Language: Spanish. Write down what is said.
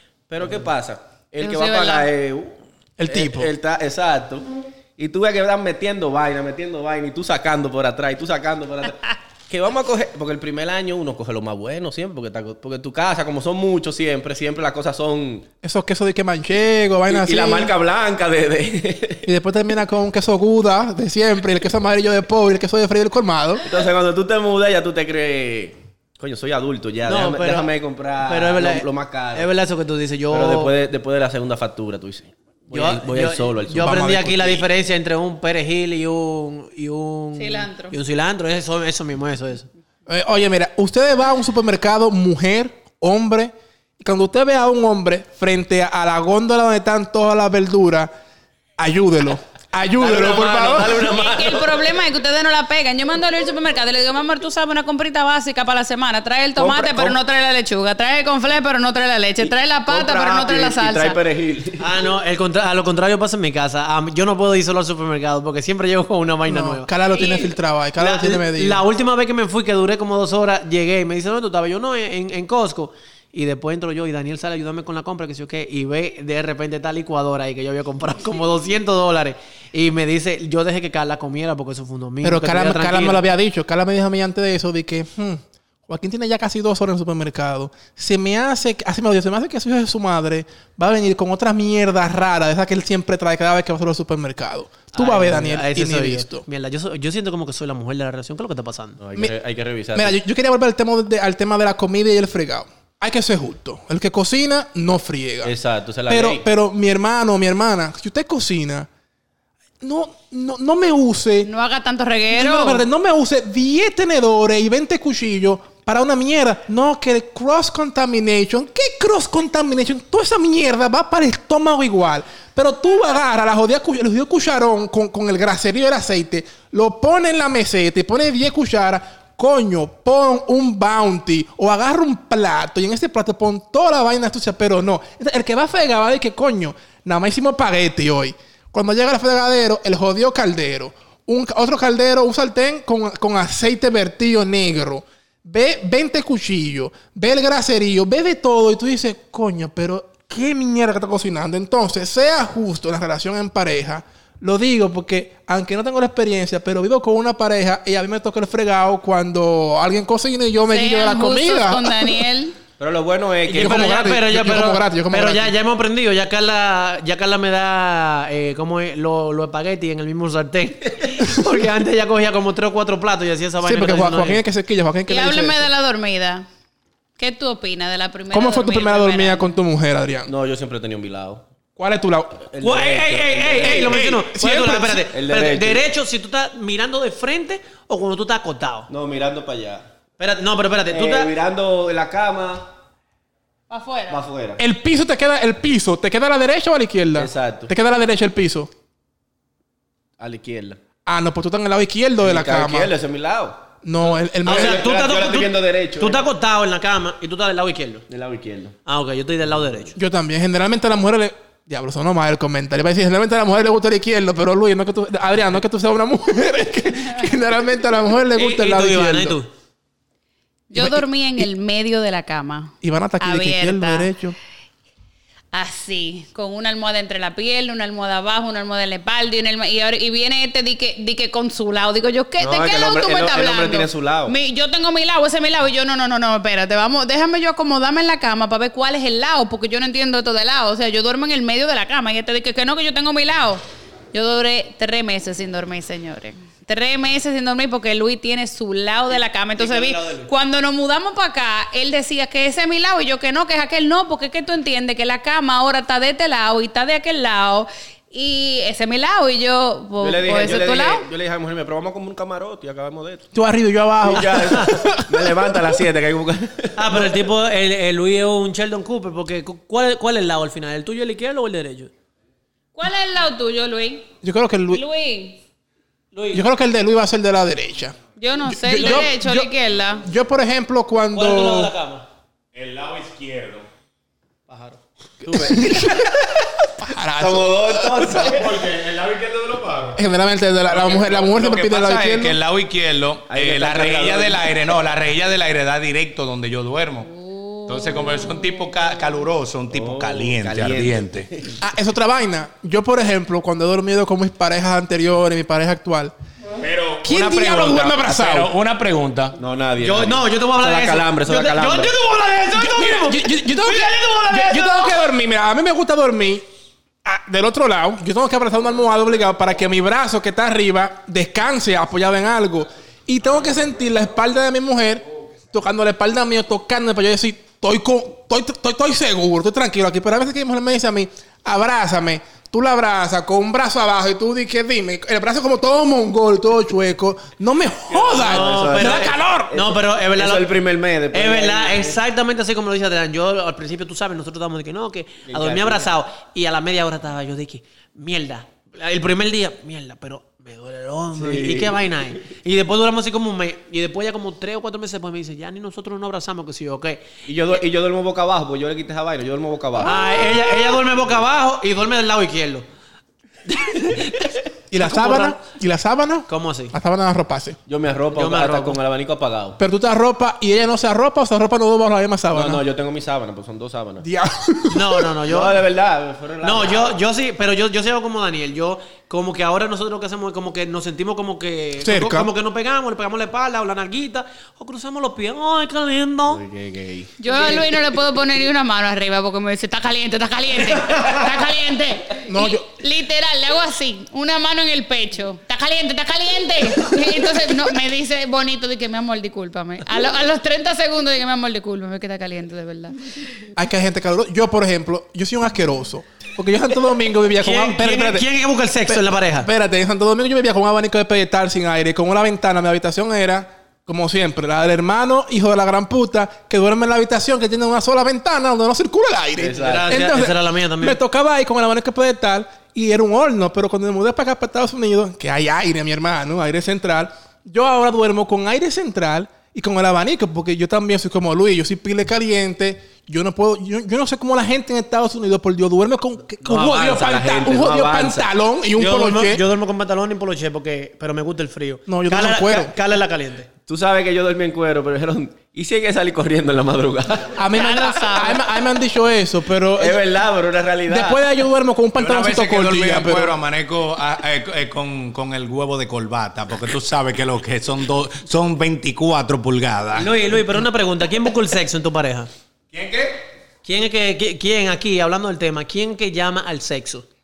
Pero ¿qué pasa? El Eso que sí va a es verdad. pagar es uh, El tipo. el- el ta- exacto. Y tú ves que van metiendo vaina, metiendo vaina, y tú sacando por atrás, y tú sacando por atrás. que vamos a coger, porque el primer año uno coge lo más bueno siempre, porque, está co- porque tu casa, como son muchos siempre, siempre las cosas son... Esos quesos de que manchego, Y, vaina y así. la marca blanca de... de- Y después termina con un queso guda de siempre, el queso amarillo de pobre, el queso de frío del colmado. Entonces, cuando tú te mudas, ya tú te crees, coño, soy adulto ya, déjame, déjame comprar pero es verdad- lo, lo más caro. Es verdad eso que tú dices. Yo, Pero después de, después de la segunda factura, tú dices, voy, yo, a ir- voy a ir yo- solo al yo súper. aprendí Vamos a aquí la diferencia entre un perejil y un... Y un Cilantro. Y un cilantro. Eso, eso mismo, eso, eso. Eh, oye, mira, ustedes van a un supermercado, mujer, hombre, y cuando usted ve a un hombre frente a la góndola donde están todas las verduras, ayúdelo. Dale Ayúdelo, una por mano, favor. dale una Es mano. que el problema es que ustedes no la pegan. Yo mando a al supermercado y le digo, mi amor, tú sabes, una comprita básica para la semana. Trae el tomate, Compra- pero compra- no trae la lechuga. Trae el conflé, pero no trae la leche. Trae la pata, Compra pero no trae la apio y- y trae salsa. perejil. Ah, no, el contra- a lo contrario pasa en mi casa. Ah, yo no puedo ir solo al supermercado porque siempre llego con una vaina No, nueva. Cala lo tiene filtrado ahí, Cala lo La, tiene medido. la última vez que me fui, que duré como dos horas, llegué y me dice, ¿dónde tú estabas? Yo no, en, en Costco. Y después entro yo y Daniel sale, ayúdame con la compra, que sé yo qué. Y ve de repente esta licuadora ahí que yo había comprado como 200 dólares. Y me dice, yo dejé que Carla comiera porque eso fue un domingo. Pero que Carla, estuviera Carla me tranquila". lo había dicho. Carla me dijo a mí antes de eso de que "Hmm, Joaquín tiene ya casi dos horas en el supermercado. Se me hace, que- así me lo dijo, se me hace que su hijo de su madre va a venir con otra mierda rara de esa que él siempre trae cada vez que va solo al supermercado. Tú vas a Ay, ver, mierda, Daniel, ese y ni soy yo. visto. Mierda, yo, soy- yo siento como que soy la mujer de la relación. ¿Qué es lo que está pasando? No, hay, Mi- que, re- hay que revisar. Mira, yo, yo quería volver al tema, de- al tema de la comida y el fregado. Hay que ser justo. El que cocina no friega. Exacto, esa es la Pero, ley. pero mi hermano, mi hermana, si usted cocina, no, no, no me use No haga tanto No, reguero. no, espérate, no me use 10 tenedores y 20 cuchillos para una mierda. No, que el cross contamination. ¿Qué cross contamination? Toda esa mierda va para el estómago igual. Pero tú agarras la jodida cuch- el jodido cucharón con, con el graserío del aceite, lo pones en la meseta y pones 10 cucharas. Coño, pon un bounty o agarra un plato y en ese plato pon toda la vaina sucia, pero no. Entonces, El que va a fregar va a decir que coño, nada más hicimos paguete hoy. Cuando llega el fregadero, el jodido caldero. Un, ca- otro caldero, un sartén con, con aceite vertido negro. Ve 20 cuchillos, ve el graserío, ve de todo y tú dices, coño, pero qué mierda que está cocinando. Entonces, sea justo en la relación en pareja. Lo digo porque, aunque no tengo la experiencia, pero vivo con una pareja y a mí me toca el fregado cuando alguien cocina y yo me guillo de la Sean justos con comida. Daniel. Pero lo bueno es que... Yo como pero ya, gratis, pero ya, yo- yo pero, como gratis, yo como pero ya, gratis. ya hemos aprendido. Ya Carla, ya Carla me da eh, como es, lo, lo espagueti en el mismo sartén. porque antes ya cogía como tres o cuatro platos y hacía esa Sí, vaina. porque que está Joa- diciendo Joaquín ahí. es que se quilla, Joaquín es que Y le dice háblame eso. de la dormida. ¿Qué tú opinas de la primera ¿Cómo fue tu dormida, primera primer dormida año? con tu mujer, Adrián? No, yo siempre he tenido un vilado. ¿Cuál es tu lado? El Gua- ey, derecho, ey, ey, el ey, derecho. ey, lo mencionó. Ey, Oye, tú, siempre- espérate, el espérate. derecho. Derecho si tú estás mirando de frente o cuando tú estás acostado. No, mirando para allá. Espérate, no, pero espérate. Tú Eh, estás- Mirando de la cama Para afuera. para afuera. Eh, El piso te queda, el piso, ¿te queda a la derecha o a la izquierda? Exacto. ¿Te queda a la derecha el piso? A la izquierda. Ah, no, pues tú estás en el lado izquierdo de la Mi cara cama. Izquierda, ese es mi lado. No, el, el Ah, o medio- sea, tú Espérate, estás, yo la estoy tú- viendo derecho, tú eh. estás acostado en la cama y tú estás del lado izquierdo. Del lado izquierdo. Ah, ok, yo estoy del lado derecho. Yo también. Generalmente a las mujeres le. Diablo, sonó mal el comentario. Iba a decir, generalmente a las mujeres le gusta el izquierdo, pero Luis, no que tú. Adrián, no es que tú seas una mujer. es que generalmente a las mujeres le ¿Y- gusta el y lado tú, Ivana, izquierdo. ¿y tú? Yo dormí en el medio de la cama. Y van hasta aquí de que Abierta. izquierdo, derecho. Así, con una almohada entre la pierna, una almohada abajo, una almohada en la espalda y, una alma- y, ahora- y viene este di que, di que con su lado. Digo yo, ¿qué, No, ¿de es qué que el lado hombre- tú me el- estás el hombre hablando? tiene su lado. Mi- yo tengo mi lado, ese es mi lado. Y yo, no, no, no, no, espérate, vamos, déjame yo acomodarme en la cama para ver cuál es el lado, porque yo no entiendo esto de lado. O sea, yo duermo en el medio de la cama y este dice que, que no, que yo tengo mi lado. Yo duré tres meses sin dormir, señores. Tres meses sin dormir porque Luis tiene su lado de la cama. Entonces vi, cuando nos mudamos para acá, él decía que ese es mi lado y yo que no, que es aquel no, porque es que tú entiendes que la cama ahora está de este lado y está de aquel lado y ese es mi lado y yo, Yo pues le dije, ese yo es le tu dije, lado. yo le dije a mi mujer, mía, pero vamos como un camarote y acabamos de esto. Tú arriba y yo abajo. Y ya, eso. me levanta a las 7 que hay un... Ah, pero el tipo, el, el Luis es un Sheldon Cooper, porque cu- ¿cuál, ¿cuál es el lado al final? ¿El tuyo, el izquierdo o el derecho? ¿Cuál es el lado tuyo, Luis? Yo creo que el Luis- Luis. Luis. yo creo que el de Luis va a ser de la derecha. Yo no sé, el yo- derecho, yo- la izquierda. Yo, por ejemplo, cuando. ¿Cuál es tu lado de la cama? El lado izquierdo. Parazo. Como dos, entonces. Porque el lado izquierdo de los pagos. Generalmente el de la, la mujer, la mujer Lo siempre que pide el lado pasa es izquierdo. que el lado izquierdo, Ahí eh, está la el rejilla cargador. del aire, no, la rejilla del aire da directo donde yo duermo. Entonces, como es un tipo ca- caluroso, un tipo Oh, caliente, caliente. ardiente. Ah, es otra vaina. Yo, por ejemplo, cuando he dormido con mis parejas anteriores, mi pareja actual, Pero ¿Quién una diablo pregunta, duerme abrazado? Pero una pregunta. No, nadie. Yo, nadie. no, yo te voy a hablar Se da de eso. calambre, se yo da te- yo- calambre. Yo, te voy a hablar de eso. ahorita Mira, mismo. yo, yo- yo tengo que, Mira, yo te voy a hablar de yo- yo eso. tengo que dormir. Mira, a mí me gusta dormir ah, del otro lado. Yo tengo que abrazar una almohada obligado para que mi brazo que está arriba descanse apoyado en algo. Y tengo que sentir la espalda de mi mujer tocando la espalda mía, tocando para yo decir, estoy, con, estoy, estoy, estoy seguro, estoy tranquilo aquí. Pero a veces que mi mujer me dice a mí, abrázame. Tú la abrazas con un brazo abajo y tú dices, dime, el brazo como todo mongol, todo chueco. No me Ah, jodas. No, me pero- da calor. No, pero es verdad. Eso lo- es el primer mes. después Es de ahí- verdad, exactamente así como lo dice Adrián. Yo al principio, tú sabes, nosotros estábamos de que no, que a dormir ya, abrazado. Y a la media hora estaba yo de que, mierda. El primer día, mierda, pero me duele el hombro. ¿Y qué vaina es? Y después duramos así como un mes. Y después ya como tres o cuatro meses después me dice, ya ni nosotros nos abrazamos, que sí, ok. Y yo, du- y yo duermo boca abajo, pues yo le quité esa vaina, yo duermo boca abajo. Ah, ella, ella duerme boca abajo y duerme del lado izquierdo. ¿Y la ¿Cómo sábana? raro? ¿Y la sábana? ¿Cómo así? La sábana la arropase. Yo me arropo Yo me hasta arropo. con el abanico apagado. Pero tú te arropas y ella no se arropa o se arropa los dos bajo la misma sábana. No, no, yo tengo mis sábanas, pues son dos sábanas. Diablo. No, no, no, yo... No, de verdad. fuera de la- No, yo, yo sí, pero yo, yo sí hago como Daniel. Yo, como que ahora nosotros lo que hacemos es como que nos sentimos como que. Cerca. Como que nos pegamos, le pegamos la espalda o la narguita, o cruzamos los pies. ¡Ay, qué lindo! Ay, qué gay. Yo a Luis no le puedo poner ni una mano arriba porque me dice, está caliente, está caliente, está caliente. No, Y yo- Literal, le hago así, una mano en el pecho, está caliente, está caliente. Y entonces no, me dice bonito, de que mi amor, discúlpame. A, lo- a los 30 segundos, de que mi amor, discúlpame, que está caliente, de verdad. Hay que hay gente calurosa. Yo, por ejemplo, yo soy un asqueroso. Porque yo en Santo Domingo vivía con... ¿Quién, Espérate, quién- espérate. quién es que busca el sexo en la pareja? Espérate, en Santo Domingo yo vivía con un abanico de pedestal sin aire, con una ventana. Mi habitación era, como siempre, la del hermano, hijo de la gran puta, que duerme en la habitación que tiene una sola ventana donde no circula el aire. Exacto. Gracias, esa era la mía también. Me tocaba ahí con el abanico de pedestal y era un horno, pero cuando me mudé para acá, para Estados Unidos, que hay aire, mi hermano, aire central, yo ahora duermo con aire central y con el abanico, porque yo también soy como Luis, yo soy pile caliente. Yo no puedo, yo, yo no sé cómo la gente en Estados Unidos, por Dios, duerme con, con un jodido, avanza la panta- gente, un no jodido avanza. pantalón y un yo, duermo, poloché. yo duermo con pantalón y poloché, porque, pero me gusta el frío. No, yo Cala duermo la- en cuero. ca- Cala la caliente. Tú sabes que yo dormí en cuero, pero dijeron, ¿y si hay que salir corriendo en la madrugada? A mí, me han, Ya lo a- a sabe. mí- a mí me han dicho eso, pero eh, es verdad, pero es una realidad. después de ello duermo con un Yo Una vez pantaloncito que corto. dormí ya, en pero- cuero, amanezco ah, eh, eh, con, con el huevo de corbata, porque tú sabes que lo que son dos, son 24 pulgadas. Luis, Luis, pero una pregunta: ¿quién busca el sexo en tu pareja? ¿Quién qué? ¿Quién es que, qui- quién aquí, hablando del tema, quién que llama al sexo?